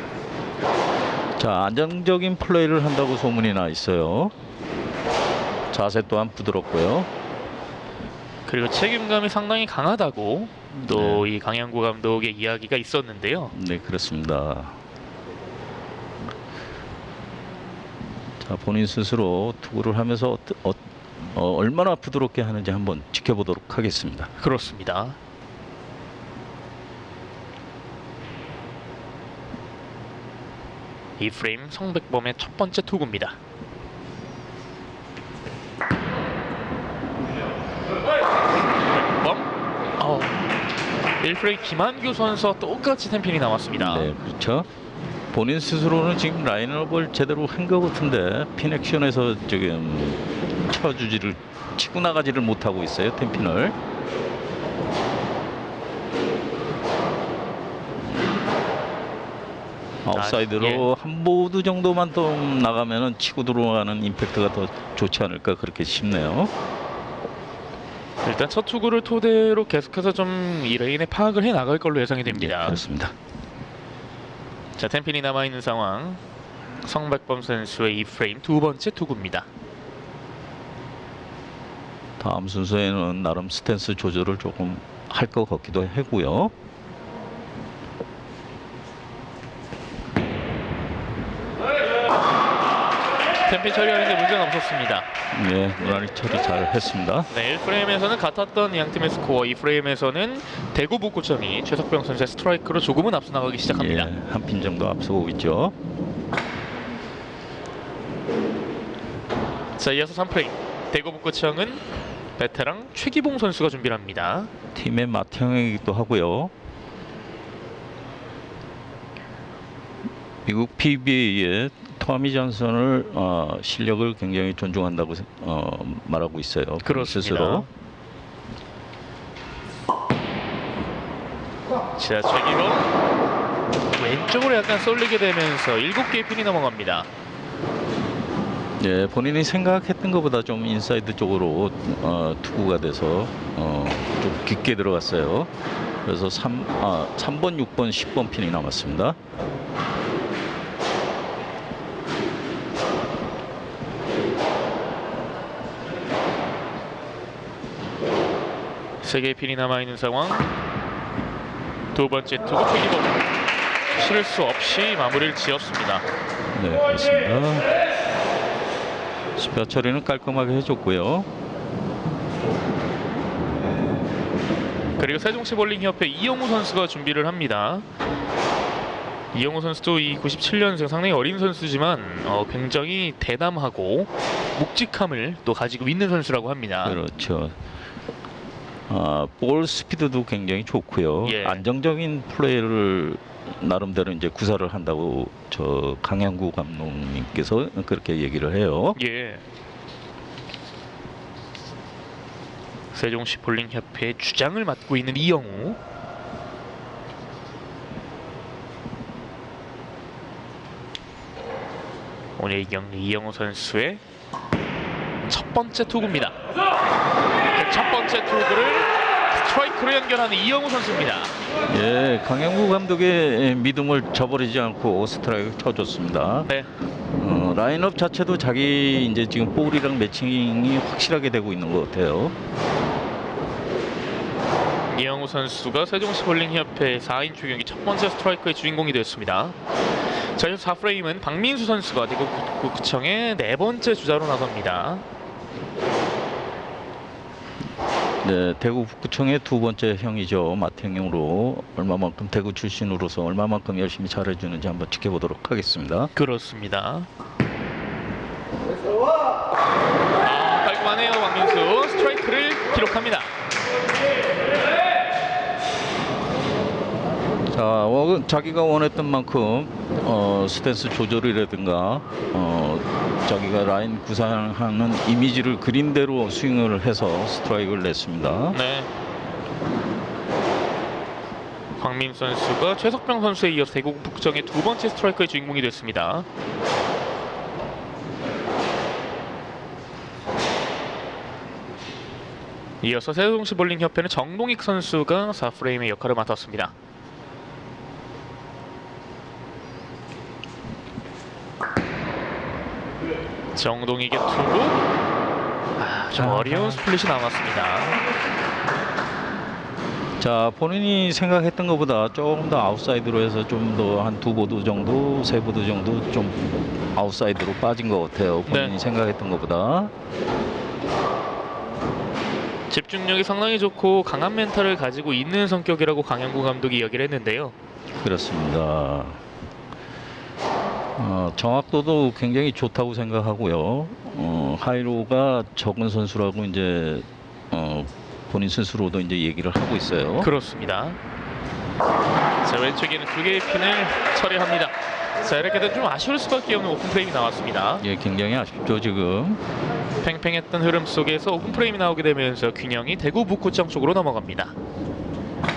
자, 안정적인 플레이를 한다고 소문이 나 있어요. 자세 또한 부드럽고요. 그리고 책임감이 상당히 강하다고 또 이 강양구 감독의 이야기가 있었는데요. 네, 그렇습니다. 자, 본인 스스로 투구를 하면서 어떠- 어, 어, 얼마나 부드럽게 하는지 한번 지켜보도록 하겠습니다. 그렇습니다. 이 프레임 성백범의 첫 번째 투구입니다. 성백범. 어. 1프레임 김한규 선수와 똑같이 템핀이 나왔습니다. 네, 그렇죠. 본인 스스로는 지금 라인업을 제대로 한 것 같은데 핀 액션에서 지금 쳐주지를 치고 나가지를 못하고 있어요 템핀을. 아웃사이드로 예. 한 보드 정도만 더 나가면은 치고 들어가는 임팩트가 더 좋지 않을까 그렇게 싶네요. 일단 첫 투구를 토대로 계속해서 좀 이 레인에 파악을 해 나갈 걸로 예상이 예, 됩니다. 그렇습니다. 자, 템핀이 남아 있는 상황. 성백범 선수의 이 프레임 두 번째 투구입니다. 다음 순서에는 나름 스탠스 조절을 조금 할 것 같기도 하고요. 템핀 처리하는데 문제는 없었습니다. 예, 무난히 처리 잘 했습니다. 네, 1프레임에서는 같았던 양 팀의 스코어, 2프레임에서는 대구 북구청이 최석병 선수의 스트라이크로 조금은 앞서 나가기 시작합니다. 예, 한 핀 정도 앞서고 있죠. 자, 이어서 3프레임. 대구 북구청은 베테랑 최기봉 선수가 준비를 합니다. 팀의 맏형이기도 하고요. 미국 PBA의 토미 존슨을 어, 실력을 굉장히 존중한다고 세- 어, 말하고 있어요. 그렇습니다. 스스로. 자, 최기봉 왼쪽으로 약간 쏠리게 되면서 7개의 핀이 넘어갑니다. 예, 본인이 생각했던 것보다 좀 인사이드 쪽으로 어, 투구가 돼서 어, 좀 깊게 들어갔어요. 그래서 3, 아, 3번, 6번, 10번 핀이 남았습니다. 세 개의 핀이 남아 있는 상황. 두 번째 투구 최기봉 실수 없이 마무리를 지었습니다. 네, 그렇습니다. 스페어 처리는 깔끔하게 해줬고요. 그리고 세종시 볼링협회 이영우 선수가 준비를 합니다. 이영우 선수도 이 97년생 상당히 어린 선수지만 어, 굉장히 대담하고 묵직함을 또 가지고 있는 선수라고 합니다. 그렇죠. 아, 볼 스피드도 굉장히 좋고요. 예. 안정적인 플레이를 나름대로 이제 구사를 한다고 저 강양구 감독님께서 그렇게 얘기를 해요. 예. 세종시 볼링협회 주장을 맡고 있는 이영우. 오늘 이 경기 이영우 선수의 첫 번째 투구입니다. 그첫 번째 투구를 스트라이크로 연결하는 이영우 선수입니다. 예, 강양구 감독의 믿음을 저버리지 않고 스트라이크 쳐줬습니다. 네, 어, 라인업 자체도 자기 이제 지금 볼이랑 매칭이 확실하게 되고 있는 것 같아요. 이영우 선수가 세종시 볼링협회 4인 추경기 첫 번째 스트라이크의 주인공이 되었습니다. 자, 이어서 4프레임은 박민수 선수가 대구 구청의 네 번째 주자로 나섭니다. 네, 대구 북구청의 두 번째 형이죠. 마태형으로 얼마만큼 대구 출신으로서 얼마만큼 열심히 잘해주는지 한번 지켜보도록 하겠습니다. 그렇습니다. 아, 깔끔하네요, 박민수. 스트라이크를 기록합니다. 자, 어, 자기가 원했던 만큼 어, 스탠스 조절이라든가 어, 자기가 라인 구사하는 이미지를 그린 대로 스윙을 해서 스트라이크를 냈습니다. 네. 황민 선수가 최석병 선수에 이어서 대구 북정의 두 번째 스트라이크의 주인공이 됐습니다. 이어서 세종시 볼링 협회는 정동익 선수가 4프레임의 역할을 맡았습니다. 정동익의 투구 아, 좀 아, 어려운 스플릿이 남았습니다. 자, 본인이 생각했던 것보다 조금 더 아웃사이드로 해서 좀 더 한 두 보드 정도, 세 보드 정도 좀 아웃사이드로 빠진 것 같아요. 본인이 네. 생각했던 것보다. 집중력이 상당히 좋고 강한 멘탈을 가지고 있는 성격이라고 강영구 감독이 이야기를 했는데요. 그렇습니다. 어, 정확도도 굉장히 좋다고 생각하고요. 어, 하이로가 적은 선수라고 이제 어, 본인 스스로도 이제 얘기를 하고 있어요. 그렇습니다. 자 왼쪽에는 두 개의 핀을 처리합니다. 자 이렇게 되면 좀 아쉬울 수밖에 없는 오픈 프레임이 나왔습니다. 예, 굉장히 아쉽죠 지금. 팽팽했던 흐름 속에서 오픈 프레임이 나오게 되면서 균형이 대구 북구청 쪽으로 넘어갑니다.